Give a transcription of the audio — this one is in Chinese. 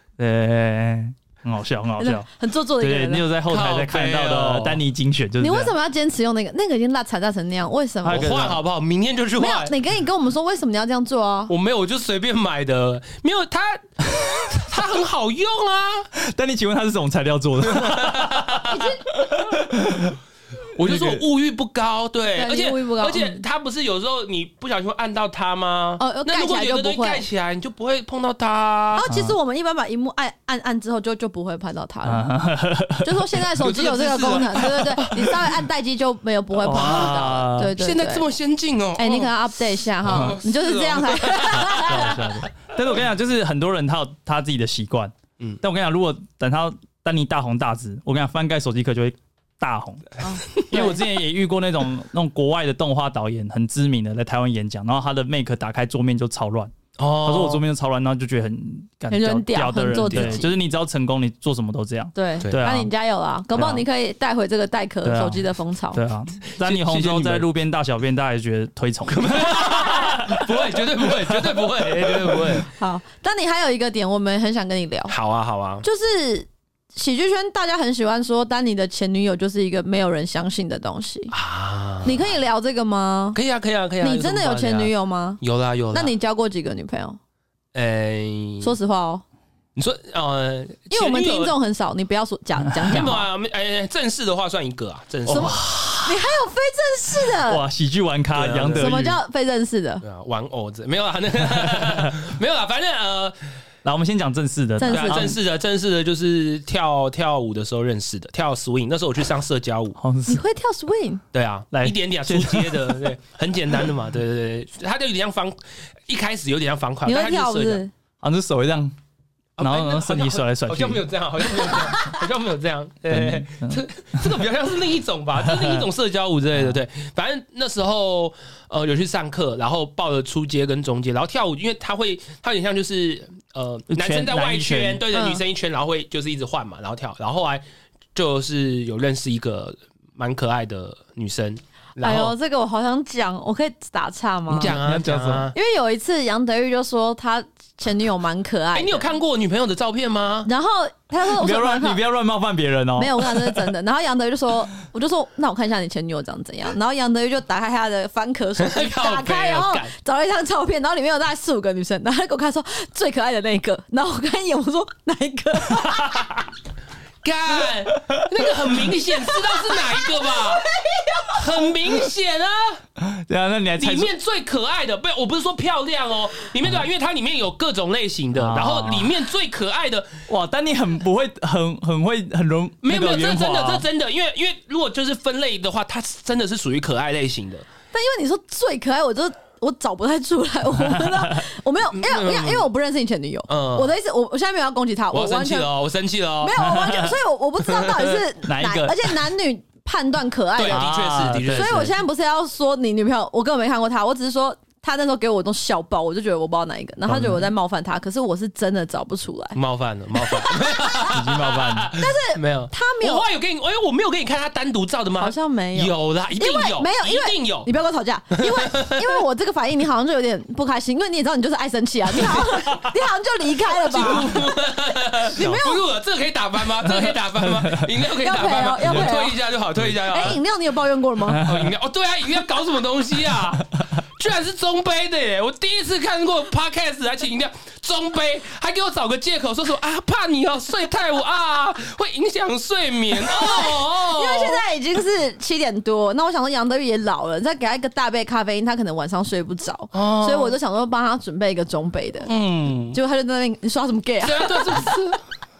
对，嗯很好笑，很好真的笑。很做作的一个对，人啊你。有在后台才看到靠的背哦丹尼精选，就是你这为样什么要坚持用那个？那个已经烂惨烂成那样，为什么还我？有一个换好不好？明天就去没有啊换，。你跟你跟我们说为什么你要这样做啊？我没有，我就随便买的，没有它，它很好用啊！丹尼，请问他是什么材料做的？ 我就说我物欲不高，对，对而且你物欲不高而且嗯它不是有时候你不小心会按到它吗？哦要那如果盖起来有的就东不西会哦盖起来，你就不会碰到它然啊。后其实我们一般把荧幕按按按之后就就不会拍到它了，啊就说现在手机有这个功 能，对对对，你稍微按待机就没有不会碰到哇了，对对。现在啊对这么先进哦，哎，你可哦能要 update 一下哈哦，你就是这样 才。笑了笑了但是我跟你讲，就是很多人他有他自己的习惯，嗯嗯，但我跟你讲，如果等他丹尼大红大紫，我跟你讲，翻盖手机壳就会大 红。啊因为我之前也遇过那种那种国外的动画导演，很知名的，在台湾演讲，然后他的 make 打开桌面就超乱，哦他说我桌面就超乱，然后就觉得很感很屌屌屌的很人，做自对，己就是你只要成功，你做什么都这样，对对对啊那你加油啦，搞不好对啊你可以带回这个带壳对啊手机的风潮。对 啊。但你红之后谢谢你们在路边大小便，大家也觉得推 崇，不会，绝对不会，绝对不会， 绝对不会。好，但你还有一个点，我们很想跟你聊，好啊，好啊，就是喜剧圈大家很喜欢说丹尼的前女友就是一个没有人相信的东西，啊，你可以聊这个吗？可以啊，可以啊，可以啊。你真的有前女友？友吗？有啦，有啦。那你交过几个女朋友？哎，说实话哦，你说呃，因为我们前女友听众很少，你不要说讲讲没 讲有话。啊，没哎，正式的话算一个啊，正式什。么？你还有非正式的？哇，喜剧玩咖呃对啊杨德什么玉。叫非正式的？对啊，玩偶这没有啦，那 个没有啦，反正呃，来，我们先讲正式的，正对式啊，的正式的，正式的就是跳跳舞的时候认识的，跳 swing，那时候我去上社交舞，好像你哦是会跳 swing？对啊，来一点点啊出街的，对，很简单的嘛，对对对，它就有点像方，一开始有点像方块，你但会它跳就是不是社交是？好像是手会这样，哦然后哎那然后身体好像甩来甩去好像没有这样，好像没有这样，好像没有这样。对 对，嗯这这个比较像是另一种吧，这是另一种社交舞之 类嗯的。对，反正那时候呃有去上课，然后报了初阶跟中阶，然后跳舞，因为它会它有点像就是呃一圈男生在男外一圈圈，对着嗯女生一圈，然后会就是一直换嘛，然后跳，然后后来就是有认识一个蛮可爱的女生，哎然呦，后这个我好想讲，我可以打岔吗？你讲你啊要讲讲啊，因为有一次杨德玉就说他前女友蛮可爱哎，的，你有看过我女朋友的照片吗？然后他说你我不说要乱，蛮可你不要乱冒犯别人哦没。有，我想这是真的。然后杨德玉就说， 我就说那我看一下你前女友长怎 样。然后杨德玉就打开他的翻壳手机，靠打北开哦然后干找了一张照片，然后里面有大概四五个女生，然后他给我看说最可爱的那一个， 然后我看一眼我说哪一个？ 干，那个很明显，知道是哪一个 吧？很明显啊，对啊，那你还猜里出面最可爱的，不，我不是说漂亮哦，里嗯面对吧？因为它里面有各种类型的，哦啊然后里面最可爱的，哇？丹尼很不会，很很会，很容那没有没个啊有，这圆真的，滑啊这。真的，因为因为如果就是分类的话，它真的是属于可爱类型的。但因为你说最可爱，我就我找不太出来， 我不知道，我没有，因为因为因为我不认识你前女友，嗯我的意思，我我现在没有要攻击他，我我要生完气全了哦，我生气了哦没。有，我完全，所以我我不知道到底 是哪一个而且男女判断可爱对，的的确啊是，的确对是。哎所以我现在不是要说你女朋友，我根本没看过她，我只是说她那时候给我都笑爆，我就觉得我不知道哪一个，然后她觉得我在冒犯她，可是我是真的找不出来。冒犯了，冒 犯，已经冒犯了，没有。她没我有后，来有给你，哎，我没有给你看他单独照的吗？好像没有嗯有啦，一定因为有，没有因为一定有你。不要跟我吵架，因为因为我这个反应，你好像就有点不开心，因为你也知道你就是爱生气啊，你好像你好像就离开了吧？你没有不录了，这个可以打翻 吗？这个可以打翻吗？饮料可以打翻吗？要赔哦要赔我哦推一下就好，推一下就哎，好。饮料你有抱怨过了吗？哦，饮料哦，对啊，饮料搞什么东西啊？ 居然是中杯的耶！我第一次看过 podcast 还请饮料中杯，还给我找个借口说什么啊，怕你哦睡太晚啊，会影响睡 眠哦。因为现在已经是七点多，那我想说杨德玉也老了，再给他一个大杯咖啡因，他可能晚上睡不着，所以我就想说帮他准备一个中杯的，嗯，结果他就在那边你刷什么 gay 啊？ 对啊，对，是不是